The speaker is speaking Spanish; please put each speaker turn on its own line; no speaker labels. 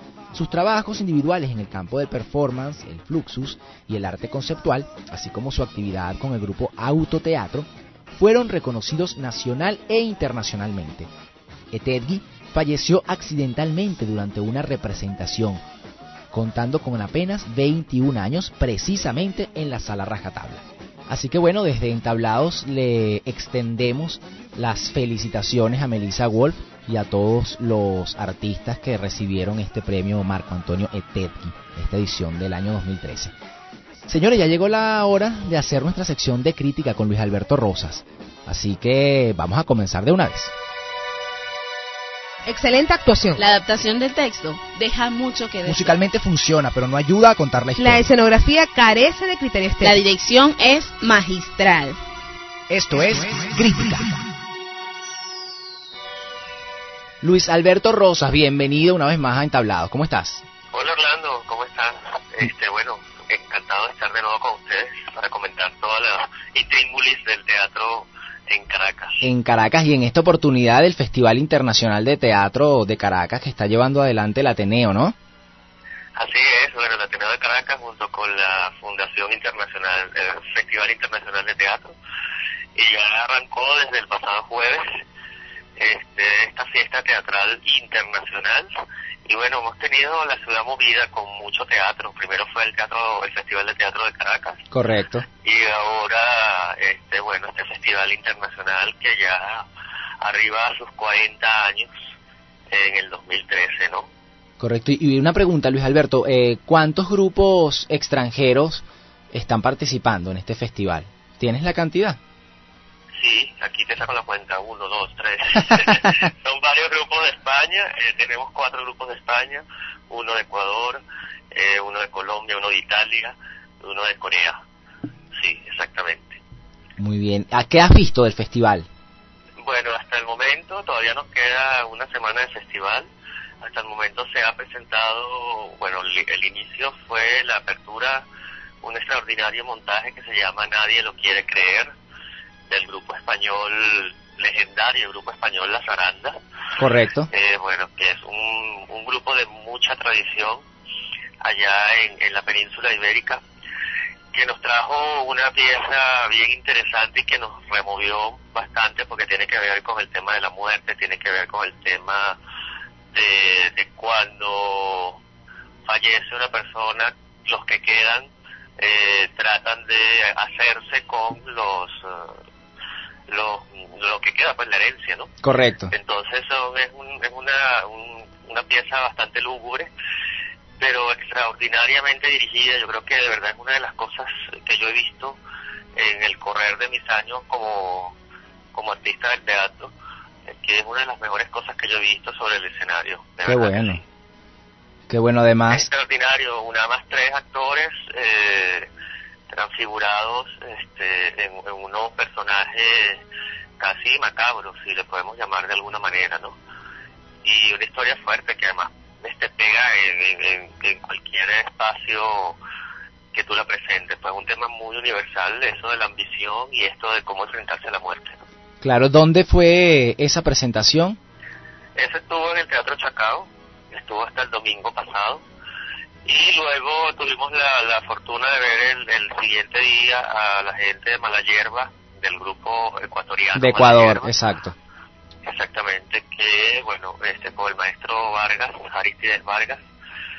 Sus trabajos individuales en el campo del performance, el fluxus y el arte conceptual, así como su actividad con el grupo Autoteatro, fueron reconocidos nacional e internacionalmente. Etedgui falleció accidentalmente durante una representación, contando con apenas 21 años precisamente en la sala rajatabla. Así que bueno, desde Entablados le extendemos las felicitaciones a Melissa Wolf y a todos los artistas que recibieron este premio Marco Antonio Etedgui, esta edición del año 2013. Señores, ya llegó la hora de hacer nuestra sección de crítica con Luis Alberto Rosas, así que vamos a comenzar de una vez.
Excelente actuación.
La adaptación del texto deja mucho que decir.
Musicalmente funciona, pero no ayuda a contar la historia.
La escenografía carece de criterio estético.
La dirección es magistral.
Esto es Crítica. Luis Alberto Rosas, bienvenido una vez más a Entablados. ¿Cómo estás?
Hola Orlando, ¿cómo estás? Este, bueno, encantado de estar de nuevo con ustedes para comentar toda la intríngulis del teatro en Caracas.
En Caracas y en esta oportunidad del Festival Internacional de Teatro de Caracas que está llevando adelante el Ateneo, ¿no?
Así es, bueno, el Ateneo de Caracas junto con la Fundación Internacional, el Festival Internacional de Teatro, y ya arrancó desde el pasado jueves este, esta fiesta teatral internacional y bueno, hemos tenido la ciudad movida con mucho teatro. Primero fue el teatro, el Festival de Teatro de Caracas.
Correcto.
Y ahora, este, bueno, este festival internacional que ya arriba a sus 40 años en el 2013, ¿no?
Correcto. Y una pregunta, Luis Alberto, eh, ¿cuántos grupos extranjeros están participando en este festival? ¿Tienes la cantidad?
Sí, aquí te saco la cuenta, uno, dos, tres. Son varios grupos de España, eh, tenemos cuatro grupos de España, uno de Ecuador, eh, uno de Colombia, uno de Italia, uno de Corea. Sí, exactamente.
Muy bien. ¿A qué has visto del festival?
Bueno, hasta el momento todavía nos queda una semana de festival. Hasta el momento se ha presentado, bueno, el inicio fue la apertura, un extraordinario montaje que se llama Nadie lo quiere creer del grupo español legendario, el grupo español La Zaranda.
Correcto.
Eh, bueno, que es un, un grupo de mucha tradición allá en, en la península ibérica, que nos trajo una pieza bien interesante y que nos removió bastante porque tiene que ver con el tema de la muerte, tiene que ver con el tema de, de cuando fallece una persona, los que quedan eh, tratan de hacerse con los lo, lo que queda, pues la herencia, ¿no?
Correcto.
Entonces son, es, un, es una, una pieza bastante lúgubre, pero extraordinariamente dirigida. Yo creo que de verdad es una de las cosas que yo he visto en el correr de mis años como, como artista del teatro, que es una de las mejores cosas que yo he visto sobre el escenario.
Qué bueno. Sí. Qué bueno además.
extraordinario, una más tres actores. Eh, transfigurados este, en, en, unos personajes casi macabros, si le podemos llamar de alguna manera, ¿no? Y una historia fuerte que además este, pega en, en, en cualquier espacio que tú la presentes, pues un tema muy universal, eso de la ambición y esto de cómo enfrentarse a la muerte. ¿no?
Claro, ¿dónde fue esa presentación?
Ese estuvo en el Teatro Chacao, estuvo hasta el domingo pasado y luego tuvimos la, la fortuna de ver el, el, siguiente día a la gente de Malayerba del grupo ecuatoriano
de Ecuador exacto.
Exactamente que bueno este con el maestro Vargas Aristides Vargas